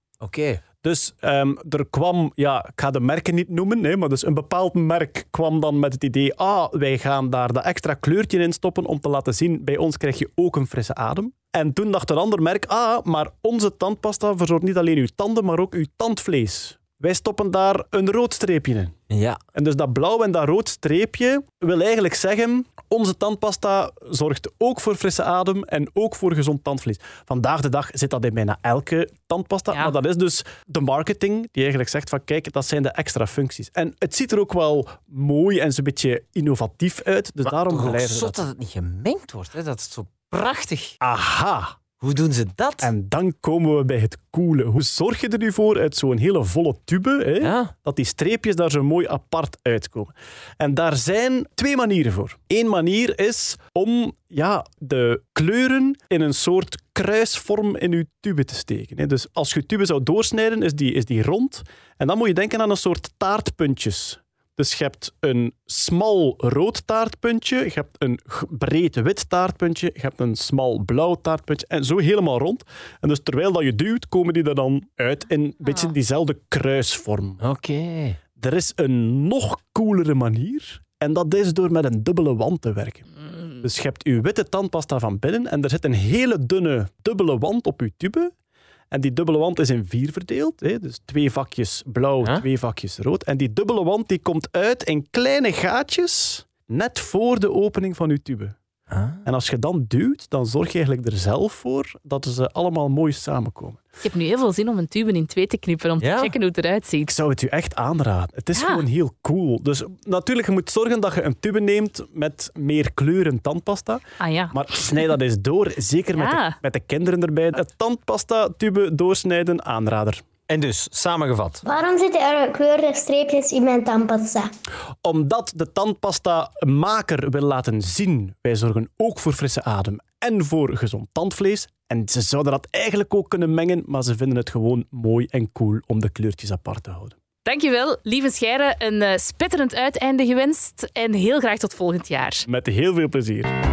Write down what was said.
Oké. Dus ehm, er kwam, ja, ik ga de merken niet noemen, hè, maar dus een bepaald merk kwam dan met het idee, ah, wij gaan daar dat extra kleurtje in stoppen om te laten zien, bij ons krijg je ook een frisse adem. En toen dacht een ander merk, ah, maar onze tandpasta verzorgt niet alleen uw tanden, maar ook uw tandvlees. Wij stoppen daar een rood streepje in. Ja. En dus dat blauw en dat rood streepje wil eigenlijk zeggen, onze tandpasta zorgt ook voor frisse adem en ook voor gezond tandvlees. Vandaag de dag zit dat in bijna elke tandpasta, Ja. maar dat is dus de marketing die eigenlijk zegt van kijk, dat zijn de extra functies. En het ziet er ook wel mooi en zo'n beetje innovatief uit, dus daarom Toch ook blijven we zot dat. dat het niet gemengd wordt. Hè? Dat is zo prachtig. Aha! Hoe doen ze dat? En dan komen we bij het coole. Hoe zorg je er nu voor uit zo'n hele volle tube, hè, Ja. dat die streepjes daar zo mooi apart uitkomen. En daar zijn twee manieren voor. Eén manier is om ja, de kleuren in een soort kruisvorm in je tube te steken. hè. Dus als je tube zou doorsnijden, is die, is die rond. En dan moet je denken aan een soort taartpuntjes. Dus je hebt een smal rood taartpuntje, je hebt een g- breed wit taartpuntje, je hebt een smal blauw taartpuntje en zo helemaal rond. En dus terwijl dat je duwt, komen die er dan uit in een beetje diezelfde kruisvorm. Oké. Er is een nog coolere manier. En dat is door met een dubbele wand te werken. Mm. Dus je hebt je witte tandpasta van binnen en er zit een hele dunne dubbele wand op je tube. En die dubbele wand is in vier verdeeld. Hè? Dus twee vakjes blauw, Ja. twee vakjes rood. En die dubbele wand die komt uit in kleine gaatjes net voor de opening van je tube. Ah. En als je dan duwt, dan zorg je eigenlijk er zelf voor dat ze allemaal mooi samenkomen. Ik heb nu heel veel zin om een tube in twee te knippen om Ja. te checken hoe het eruit ziet. Ik zou het u echt aanraden. Het is Ja. gewoon heel cool. Dus natuurlijk, je moet zorgen dat je een tube neemt met meer kleuren tandpasta. Ah ja. Maar snij dat eens door, zeker met, Ja. de, met de kinderen erbij. Het tandpasta-tube doorsnijden, aanrader. En dus, samengevat. Waarom zitten er kleurige streepjes in mijn tandpasta? Omdat de tandpasta-maker wil laten zien, wij zorgen ook voor frisse adem en voor gezond tandvlees. En ze zouden dat eigenlijk ook kunnen mengen, maar ze vinden het gewoon mooi en cool om de kleurtjes apart te houden. Dankjewel, lieve Scheire. Een eh, spetterend uiteinde gewenst. En heel graag tot volgend jaar. Met heel veel plezier.